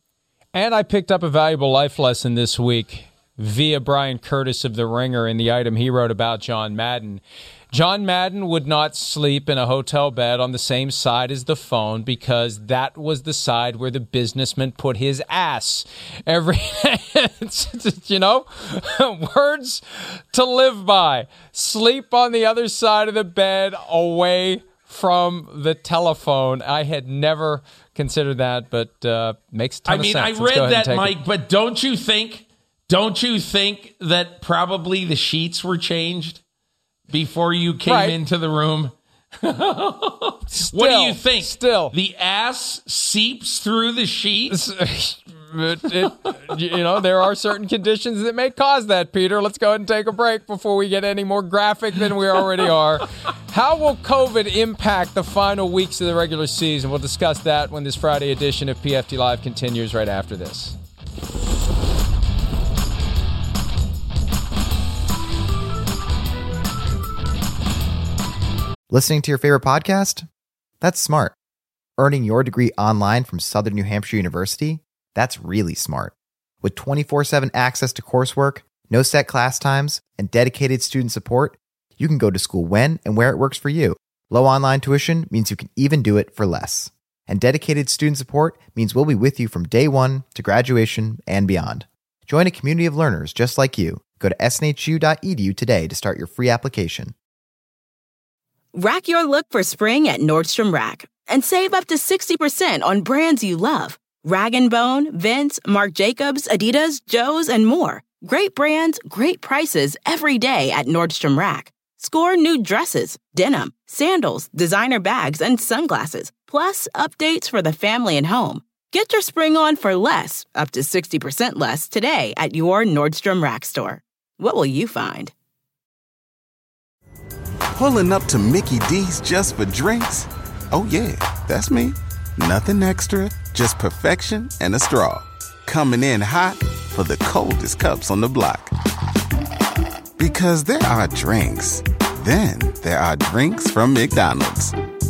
And I picked up a valuable life lesson this week via Bryan Curtis of The Ringer in the item he wrote about John Madden. John Madden would not sleep in a hotel bed on the same side as the phone because that was the side where the businessman put his ass. Every you know words to live by. Sleep on the other side of the bed away from the telephone. I had never considered that but uh makes I mean I read that Mike it. but don't you think don't you think that probably the sheets were changed before you came right. into the room? still, what do you think? Still, the ass seeps through the sheets. it, it, you know, there are certain conditions that may cause that, Peter. Let's go ahead and take a break before we get any more graphic than we already are. How will COVID impact the final weeks of the regular season? We'll discuss that when this Friday edition of PFT Live continues right after this. Listening to your favorite podcast? That's smart. Earning your degree online from Southern New Hampshire University? That's really smart. With 24 7 access to coursework, no set class times, and dedicated student support, you can go to school when and where it works for you. Low online tuition means you can even do it for less. And dedicated student support means we'll be with you from day one to graduation and beyond. Join a community of learners just like you. Go to snhu.edu today to start your free application. Rack your look for spring at Nordstrom Rack and save up to 60% on brands you love. Rag & Bone, Vince, Marc Jacobs, Adidas, Joe's, and more. Great brands, great prices every day at Nordstrom Rack. Score new dresses, denim, sandals, designer bags, and sunglasses, plus updates for the family and home. Get your spring on for less, up to 60% less today at your Nordstrom Rack store. What will you find? Pulling up to Mickey D's just for drinks? Oh, yeah, that's me. Nothing extra, just perfection and a straw. Coming in hot for the coldest cups on the block. Because there are drinks, then there are drinks from McDonald's.